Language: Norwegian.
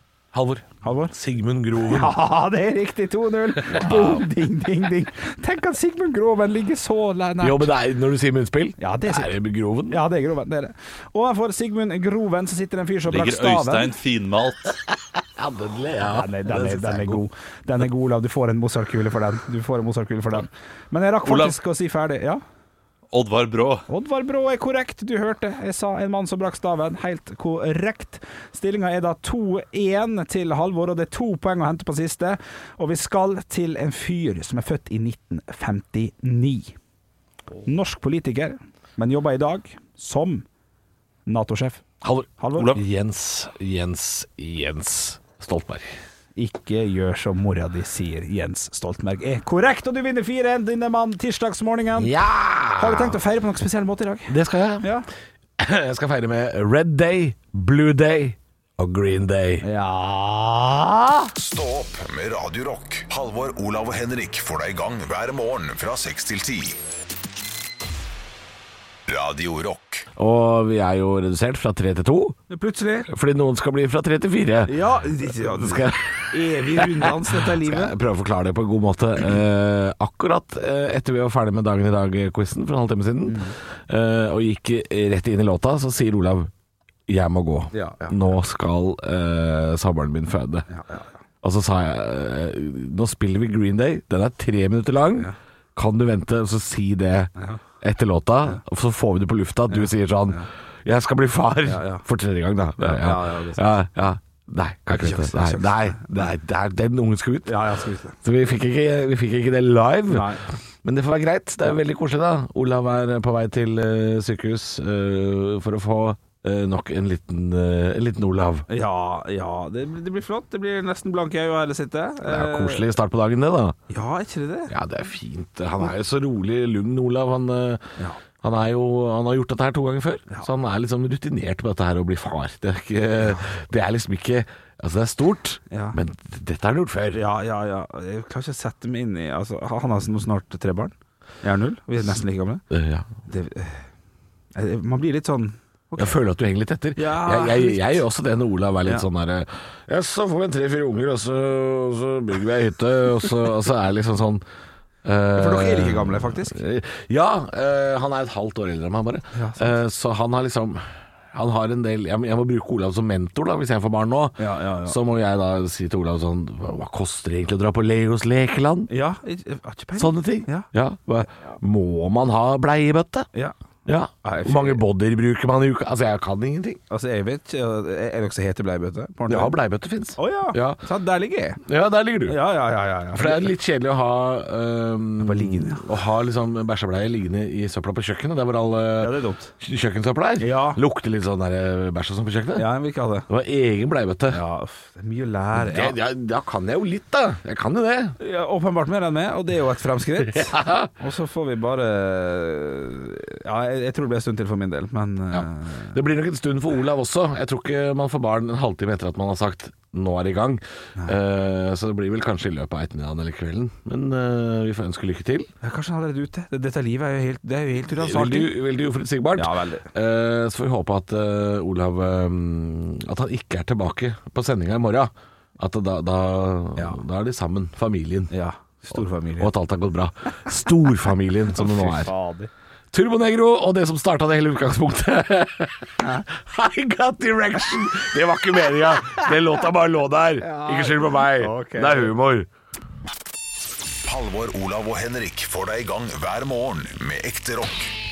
Halvor. Halvor? Sigmund Groven. Ja, det er riktig! 2-0. Boom, ding, ding, ding. Tenk at Sigmund Groven ligger så nært. Jo, men det er, når du sier munnspill, Ja, det er sikkert. det Groven. Ja, det er Groven. det er det. Overfor Sigmund Groven så sitter det en fyr som brakk Ligger staven. Øystein finmalt. Ja, den le- ja. Den er, den, Den synes er, jeg den er er god. Den er god, Olav. Du får en Mozart-kule for den. Du får en Mozart-kule for den. Men jeg rakk Olav. faktisk å si ferdig. Ja, Oddvar Brå. Oddvar Brå er korrekt. Du hørte jeg sa en mann som brakk staven. Helt korrekt. Stillinga er da 2-1 til Halvor, og det er to poeng å hente på siste. Og vi skal til en fyr som er født i 1959. Norsk politiker, men jobber i dag som Nato-sjef. Halvor. Halvor? Olav. Jens, Jens, Jens Stoltenberg. Ikke gjør som mora di sier, Jens Stoltenberg er korrekt, og du vinner 4-1, denne mann, tirsdagsmorgenen. Har du tenkt å feire på noen spesiell måte i dag? Det skal jeg. Ja. Jeg skal feire med Red Day, Blue Day og Green Day. ja. Stå opp med Radio Rock. Halvor, Olav og Henrik får deg i gang hver morgen fra 6 til 10. Radio Rock. Og vi er jo redusert fra tre til to, Plutselig. fordi noen skal bli fra tre til fire. Ja, ja det Skal jeg- evig runddans, dette er skal jeg livet. prøve å forklare det på en god måte. Eh, akkurat eh, etter vi var ferdig med Dagen i dag-quizen for en halvtime siden, Mm. eh, og gikk rett inn i låta, så sier Olav 'jeg må gå'. Ja, ja. Nå skal eh, samboeren min føde. Og så sa jeg eh, 'nå spiller vi Green Day, den er tre minutter lang'. Kan du vente og så si det etter låta, og så får vi det på lufta at du sier sånn 'Jeg skal bli far' for tredje gang, da. Ja, ja, det ja, ja. Nei, kan ikke vente. Nei, nei, nei, nei, den ungen skal ut. Ja, jeg skal vite det. Så vi fikk ikke, vi fikk ikke det live. Nei. Men det får være greit. Det er jo veldig koselig, da. Olav er på vei til eh, sykehus eh, for å få eh, nok en liten, eh, en liten Olav. Ja, ja. Det, det blir flott. Det blir nesten blanke øyne her jeg sitter. Det er jo koselig start på dagen, det, da. Eh, Ja, er ikke det det? Ja, det er fint. Han er jo så rolig lugn, Olav. Han, eh, Ja. han, er jo, han har gjort dette her to ganger før, så han er liksom rutinert på dette her å bli far. Det er, ikke, det er liksom ikke Altså, det er stort, Ja. men dette har han gjort før. Ja, ja, ja. Jeg klarer ikke å sette meg inn i altså, Han har nå snart tre barn. Jeg er null. Vi er nesten like gamle. Eh, ja. Det, eh, man blir litt sånn Jeg føler at du henger litt etter. Ja, jeg, jeg, litt. jeg gjør også det når Olav er litt Ja. sånn derre Ja, så får vi en tre-fire unger, og så, og så bygger vi ei hytte, og så, og så er det liksom sånn eh, For dere er like gamle, faktisk. Ja, eh, han er et halvt år eldre enn meg, bare. Eh, så han har liksom han har en del Jeg må, jeg må bruke Olav som mentor, da, hvis jeg får barn nå. Ja, ja, ja. Så må jeg da si til Olav sånn Hva, hva koster det egentlig å dra på Legos lekeland? Ja, jeg, jeg har ikke peiling. Sånne ting. Ja. hva, må man ha bleiebøtte? Ja. Ja. Nei, Hvor mange bodyer bruker man i uka? Altså, jeg kan ingenting. Altså, jeg vet ikke Er det noe som heter bleiebøte? På ordentlig? Ja, bleiebøtte fins. Å ja. Ja. Så der ligger jeg. Ja, der ligger du. Ja, ja, ja. ja, ja. For det er litt kjedelig å ha ehm, øhm, Bare liggende, ja. Å ha liksom bæsjebleie liggende i søpla på kjøkkenet. Der hvor all Ja, øh, det er dumt. kjøkkensøpla er. Ja. Lukter litt sånn der, øh, bæsj og sånn på kjøkkenet. Ja, jeg vil ikke ha det. Det var egen bleiebøtte. Ja, uff, det er mye å lære. Det- Ja. ja, da kan jeg jo litt, da. Jeg kan jo det. Ja, åpenbart mer enn meg, og det er jo et fremskritt. Og så får vi bare eh, Ja, jeg, jeg tror det blir en stund til for min del, men eh, Det blir nok en stund for Olav også. Jeg tror ikke man får barn en halvtime etter at man har sagt 'nå er det i gang'. Eh, så det blir vel kanskje i løpet av ettermiddagen eller kvelden. Men eh, vi får ønske lykke til. ja, Kanskje han er allerede ute. Det- Dette livet er jo helt, det er jo helt uransakelig. Veldig, veldig uforutsigbart. Ja, veldig. Eh, så får vi håpe at eh, Olav eh, At han ikke er tilbake på sendinga i morgen. At da, da, Ja. da er de sammen, familien. Ja. Og Storfamilie. at alt har gått bra. Storfamilien som det nå er. fader. Turbonegro og det som starta det hele utgangspunktet. I got direction! Det var ikke meninga. Den låta bare lå der. Ikke skyld på meg. Det er humor. Halvor, Olav og Henrik får deg i gang hver morgen med ekte rock.